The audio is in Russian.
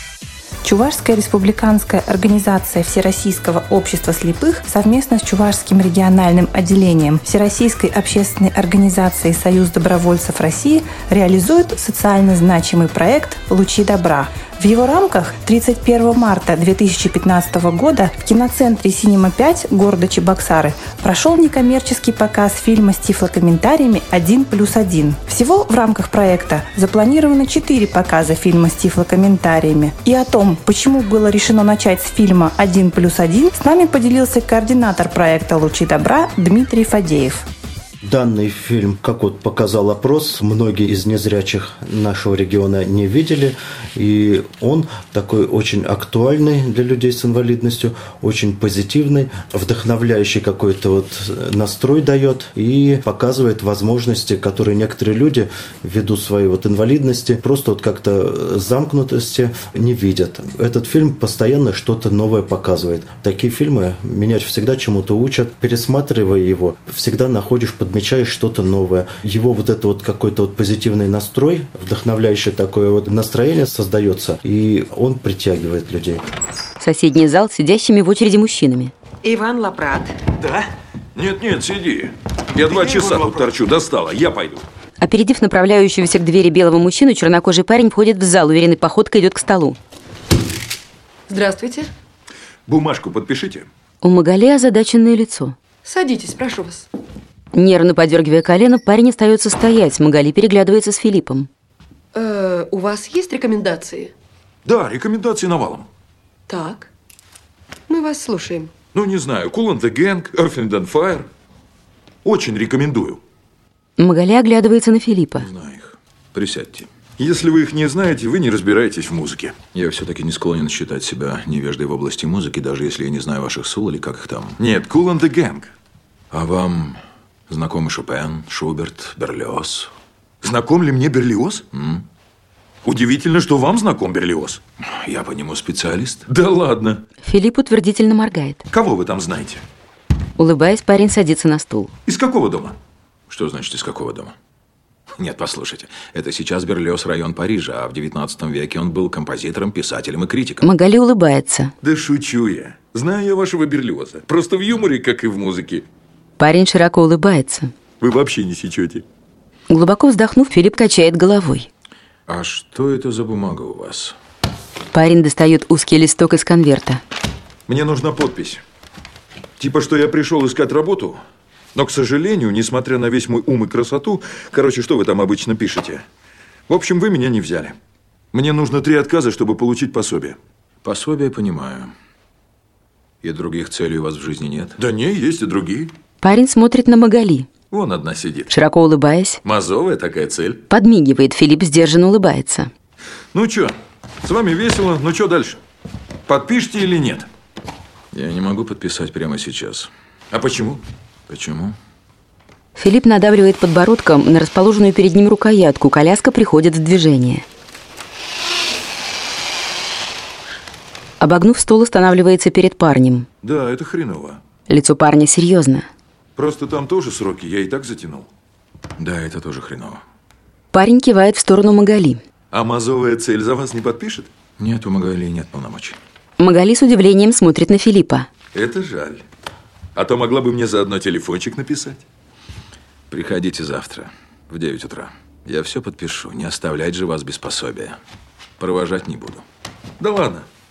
Чувашская республиканская организация Всероссийского общества слепых совместно с Чувашским региональным отделением Всероссийской общественной организации «Союз добровольцев России» реализует социально значимый проект «Лучи добра», в его рамках 31 марта 2015 года в киноцентре «Синема-5» города Чебоксары прошел некоммерческий показ фильма с тифлокомментариями «1 плюс 1». Всего в рамках проекта запланировано 4 показа фильма с тифлокомментариями. И о том, почему было решено начать с фильма «1 плюс 1», с нами поделился координатор проекта «Лучи добра» Дмитрий Фадеев данный фильм, как вот показал опрос, многие из незрячих нашего региона не видели, и он такой очень актуальный для людей с инвалидностью, очень позитивный, вдохновляющий какой-то вот настрой дает и показывает возможности, которые некоторые люди ввиду своей вот инвалидности просто вот как-то э, замкнутости не видят. Этот фильм постоянно что-то новое показывает. Такие фильмы меня всегда чему-то учат, пересматривая его, всегда находишь под подмечаешь что-то новое. Его вот это вот какой-то вот позитивный настрой, вдохновляющее такое вот настроение создается, и он притягивает людей. Соседний зал с сидящими в очереди мужчинами. Иван Лапрат. Да? Нет-нет, сиди. Я два часа тут торчу, достала, я пойду. Опередив направляющегося к двери белого мужчину, чернокожий парень входит в зал, уверенной походкой идет к столу. Здравствуйте. Бумажку подпишите. У Магали озадаченное лицо. Садитесь, прошу вас. Нервно подергивая колено, парень остается стоять. Магали переглядывается с Филиппом. Э, у вас есть рекомендации? Да, рекомендации навалом. Так. Мы вас слушаем. Ну, не знаю, Cool and the Gang, Earth and the Fire. Очень рекомендую. Магали оглядывается на Филиппа. Не знаю их. Присядьте. Если вы их не знаете, вы не разбираетесь в музыке. Я все-таки не склонен считать себя невеждой в области музыки, даже если я не знаю ваших сул или как их там. Нет, Cool and the Gang. А вам Знакомы Шопен, Шуберт, Берлиоз. Знаком ли мне Берлиоз? М? Удивительно, что вам знаком Берлиоз. Я по нему специалист. Да ладно. Филипп утвердительно моргает. Кого вы там знаете? Улыбаясь, парень садится на стул. Из какого дома? Что значит из какого дома? Нет, послушайте, это сейчас Берлиоз район Парижа, а в 19 веке он был композитором, писателем и критиком. Магали улыбается. Да шучу я. Знаю я вашего Берлиоза. Просто в юморе, как и в музыке. Парень широко улыбается. Вы вообще не сечете. Глубоко вздохнув, Филипп качает головой. А что это за бумага у вас? Парень достает узкий листок из конверта. Мне нужна подпись. Типа, что я пришел искать работу, но, к сожалению, несмотря на весь мой ум и красоту, короче, что вы там обычно пишете? В общем, вы меня не взяли. Мне нужно три отказа, чтобы получить пособие. Пособие понимаю. И других целей у вас в жизни нет? Да не, есть и другие. Парень смотрит на Магали. Вон одна сидит. Широко улыбаясь, Мазовая такая цель. подмигивает, Филипп сдержанно улыбается. Ну чё, с вами весело, ну чё дальше? Подпишите или нет? Я не могу подписать прямо сейчас. А почему? Почему? Филипп надавливает подбородком на расположенную перед ним рукоятку. Коляска приходит в движение. Обогнув стол, останавливается перед парнем. Да, это хреново. Лицо парня серьезно. Просто там тоже сроки, я и так затянул. Да, это тоже хреново. Парень кивает в сторону Магали. А мазовая цель за вас не подпишет? Нет у Магали нет полномочий. Магали с удивлением смотрит на Филиппа. Это жаль. А то могла бы мне заодно телефончик написать. Приходите завтра в 9 утра. Я все подпишу. Не оставлять же вас без пособия. Провожать не буду. Да ладно,